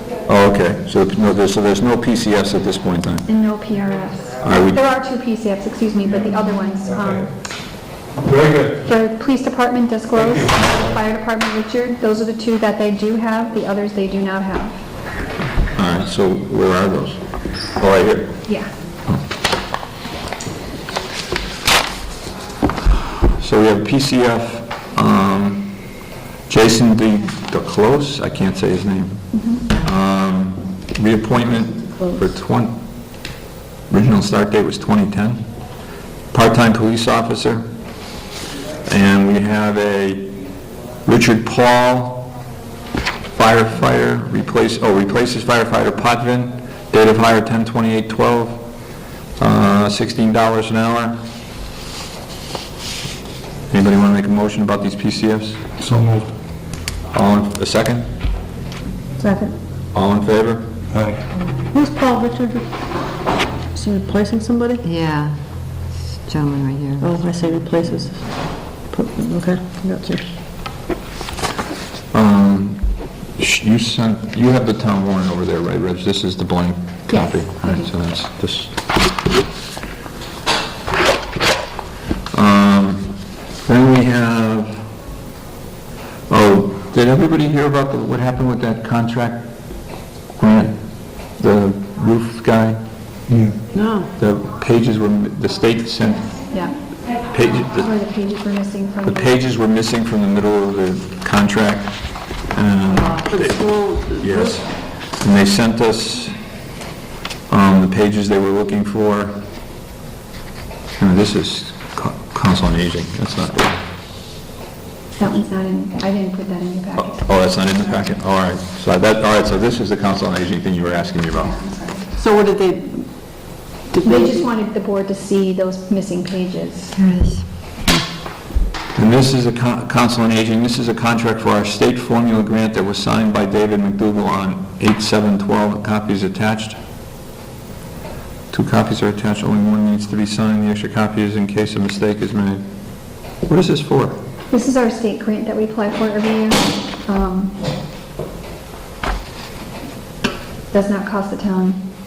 Oh, okay, so, no, there's, so there's no PCFs at this point in time? and no PRFs. Are we- There are two PCFs, excuse me, but the other ones, um, Very good. the police department disclosed, fire department Richard, those are the two that they do have, the others they do not have. All right, so where are those? Oh, right here. Yeah. So we have PCF, um, Jason D. DeClose, I can't say his name. Um, Reappointment for 20, original start date was 2010. Part-time police officer. And we have a Richard Paul firefighter, replace, oh, replaces firefighter Potvin, date of hire 10/28/12, uh, $16 an hour. Anybody want to make a motion about these PCFs? So moved. All, in- a second? Second. All in favor? Aye. Who's Paul Richard? Is he replacing somebody? Yeah, this gentleman right here. Oh, I say replaces. Put- Okay, got you. Um, sh- you sent, you have the town warrant over there, right, Reg? This is the blank Yes, copy. I All do. right, so that's this. Um, Then we have, oh, did everybody hear about the- what happened with that contract grant? The roof guy, Yeah. No. the pages were, the state sent Yeah, pages, the where the pages were missing from The the... pages were missing from the middle of the contract. um, Yes. And they sent us um, the pages they were looking for. Now, this is co- council on aging, that's not, That one's not in, I didn't put that in your packet. oh, that's not in the packet? All right, so that, all right, so this is the council on aging thing you were asking me about. So what did they, did They just wanted the board to see those missing pages. Here it is. And this is a con- council on aging, this is a contract for our state formula grant that was signed by David McDougal on 8/7/12, copies attached. Two copies are attached, only one needs to be signed, the extra copy is in case a mistake is made. What is this for? This is our state grant that we apply for every year. Um, Does not cost the town.